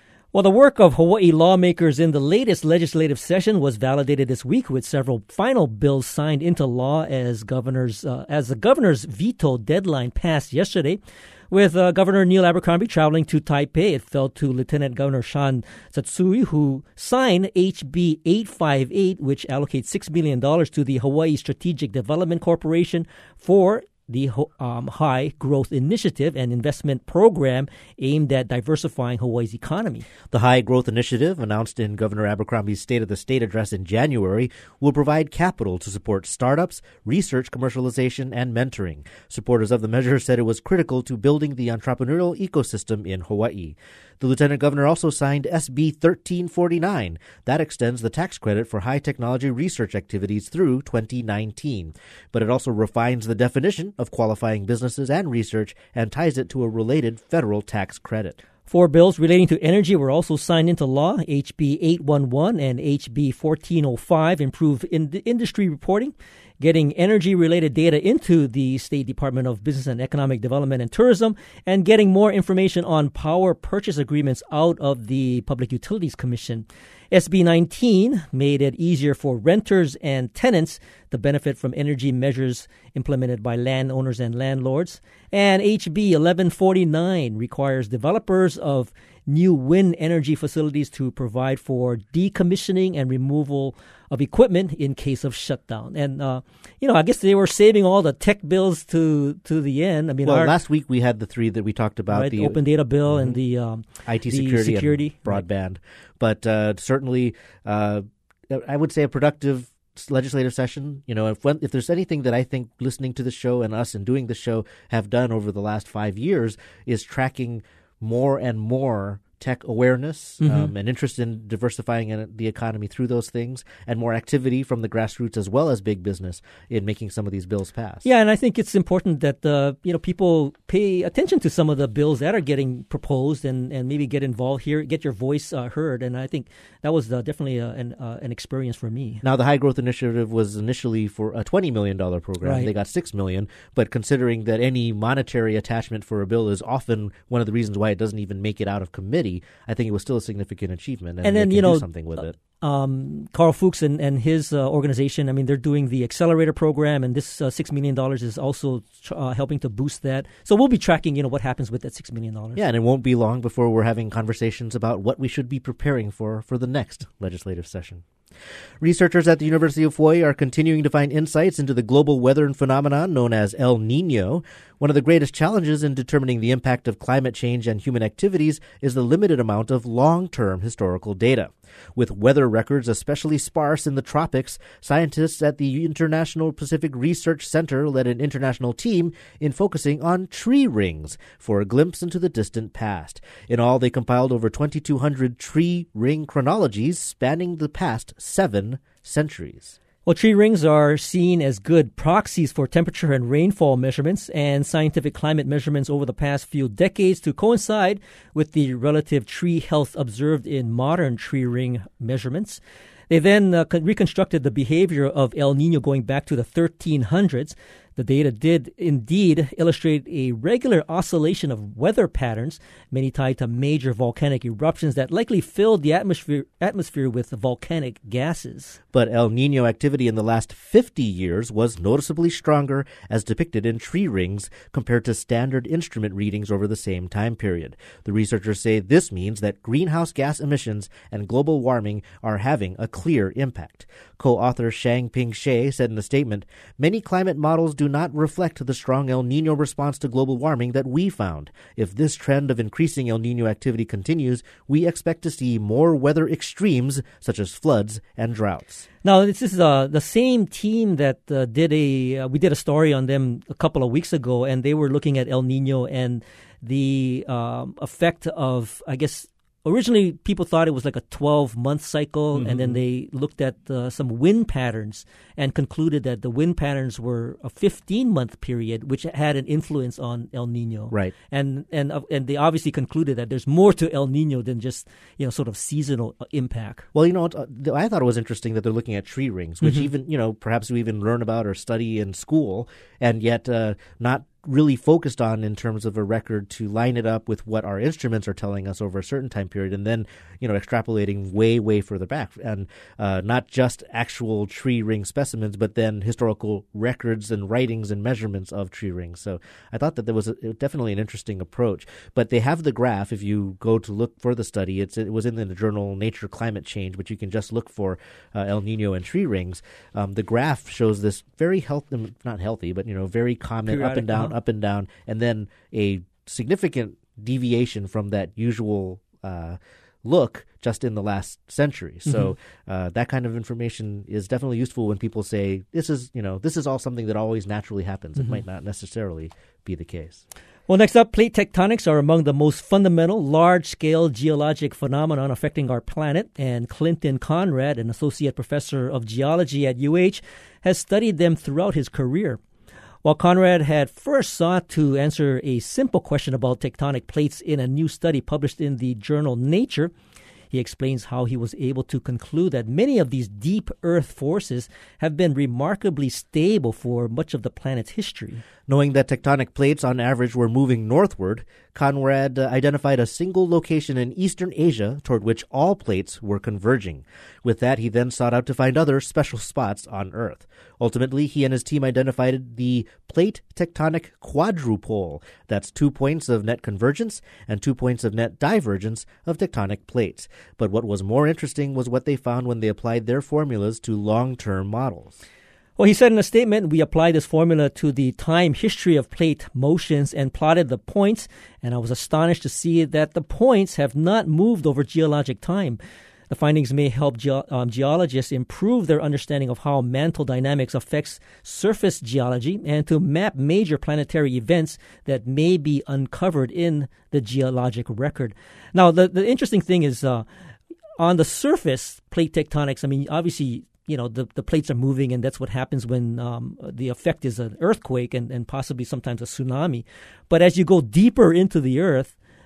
Well, the work of Hawaii lawmakers in the latest legislative session was validated this week with several final bills signed into law as governors uh, as the governor's veto deadline passed yesterday. With uh, Governor Neil Abercrombie traveling to Taipei, it fell to Lieutenant Governor Shan Tsutsui, who signed HB 858, which allocates $6 million to the Hawaii Strategic Development Corporation for the um, High Growth Initiative and investment program aimed at diversifying Hawaii's economy. The High Growth Initiative, announced in Governor Abercrombie's State of the State address in January, will provide capital to support startups, research commercialization, and mentoring. Supporters of the measure said it was critical to building the entrepreneurial ecosystem in Hawaii. The lieutenant governor also signed SB 1349. That extends the tax credit for high technology research activities through 2019. But it also refines the definition of qualifying businesses and research and ties it to a related federal tax credit. Four bills relating to energy were also signed into law. HB 811 and HB 1405 improve in industry reporting getting energy related data into the State Department of Business and Economic Development and Tourism, and getting more information on power purchase agreements out of the Public Utilities Commission. SB 19 made it easier for renters and tenants to benefit from energy measures implemented by landowners and landlords. And HB 1149 requires developers of new wind energy facilities to provide for decommissioning and removal of equipment in case of shutdown. And uh, you know, I guess they were saving all the tech bills to to the end. I mean, well, our, last week we had the three that we talked about: right, the open data bill mm-hmm. and the um, IT the security, security broadband. Right. But uh, certainly, uh, I would say a productive legislative session. You know, if when, if there's anything that I think listening to the show and us and doing the show have done over the last five years is tracking more and more tech awareness mm-hmm. um, and interest in diversifying the economy through those things, and more activity from the grassroots as well as big business in making some of these bills pass. Yeah, and I think it's important that uh, you know people pay attention to some of the bills that are getting proposed and, and maybe get involved here, get your voice uh, heard. And I think that was uh, definitely a, an uh, an experience for me. Now, the High Growth Initiative was initially for a twenty million dollar program. Right. They got 6 million, but considering that any monetary attachment for a bill is often one of the reasons why it doesn't even make it out of committee I think it was still a significant achievement, and, and then you know something with it. Um, Karl Fooks and, and his uh, organization, I mean, they're doing the accelerator program, and this uh, six million dollars is also uh, helping to boost that. So we'll be tracking, you know, what happens with that six million dollars. Yeah, and it won't be long before we're having conversations about what we should be preparing for for the next legislative session. Researchers at the University of Hawaii are continuing to find insights into the global weather phenomenon known as El Nino. One of the greatest challenges in determining the impact of climate change and human activities is the limited amount of long term historical data. With weather records especially sparse in the tropics, scientists at the International Pacific Research Center led an international team in focusing on tree rings for a glimpse into the distant past. In all, they compiled over 2,200 tree ring chronologies spanning the past seven centuries. Well, tree rings are seen as good proxies for temperature and rainfall measurements and scientific climate measurements over the past few decades to coincide with the relative tree health observed in modern tree ring measurements. They then uh, reconstructed the behavior of El Nino going back to the 1300s the data did indeed illustrate a regular oscillation of weather patterns, many tied to major volcanic eruptions that likely filled the atmosphere, atmosphere with volcanic gases. But El Nino activity in the last 50 years was noticeably stronger, as depicted in tree rings, compared to standard instrument readings over the same time period. The researchers say this means that greenhouse gas emissions and global warming are having a clear impact. Co author Shang Ping Xie said in a statement Many climate models do not reflect the strong El Nino response to global warming that we found. If this trend of increasing El Nino activity continues, we expect to see more weather extremes such as floods and droughts. Now, this is uh, the same team that uh, did a uh, we did a story on them a couple of weeks ago, and they were looking at El Nino and the um, effect of I guess originally people thought it was like a 12 month cycle mm-hmm. and then they looked at uh, some wind patterns and concluded that the wind patterns were a 15 month period which had an influence on el nino right and and uh, and they obviously concluded that there's more to el nino than just you know sort of seasonal uh, impact well you know uh, i thought it was interesting that they're looking at tree rings which mm-hmm. even you know perhaps we even learn about or study in school and yet uh, not really focused on in terms of a record to line it up with what our instruments are telling us over a certain time period and then you know extrapolating way way further back. And uh, not just actual tree ring specimens but then historical records and writings and measurements of tree rings. So i thought that there was a, definitely an interesting approach. But they have the graph if you go to look for the study it's, it was in the journal nature climate change but you can just look for uh, el nino and tree rings. Um, the graph shows this very healthy not healthy but you know very common Periodic, up and down up and down, and then a significant deviation from that usual uh, look just in the last century. So mm-hmm. uh, that kind of information is definitely useful when people say this is you know this is all something that always naturally happens. Mm-hmm. It might not necessarily be the case. Well, next up, plate tectonics are among the most fundamental large scale geologic phenomenon affecting our planet. And Clinton Conrad, an associate professor of geology at UH, has studied them throughout his career. While Conrad had first sought to answer a simple question about tectonic plates in a new study published in the journal Nature, he explains how he was able to conclude that many of these deep earth forces have been remarkably stable for much of the planet's history. Knowing that tectonic plates on average were moving northward, Conrad uh, identified a single location in eastern Asia toward which all plates were converging. With that, he then sought out to find other special spots on Earth. Ultimately, he and his team identified the plate tectonic quadrupole. That's two points of net convergence and two points of net divergence of tectonic plates. But what was more interesting was what they found when they applied their formulas to long term models. Well, he said in a statement, we applied this formula to the time history of plate motions and plotted the points, and I was astonished to see that the points have not moved over geologic time. The findings may help ge- um, geologists improve their understanding of how mantle dynamics affects surface geology and to map major planetary events that may be uncovered in the geologic record. Now, the, the interesting thing is uh, on the surface, plate tectonics, I mean, obviously you know the, the plates are moving and that's what happens when um, the effect is an earthquake and, and possibly sometimes a tsunami. But as you go deeper into the earth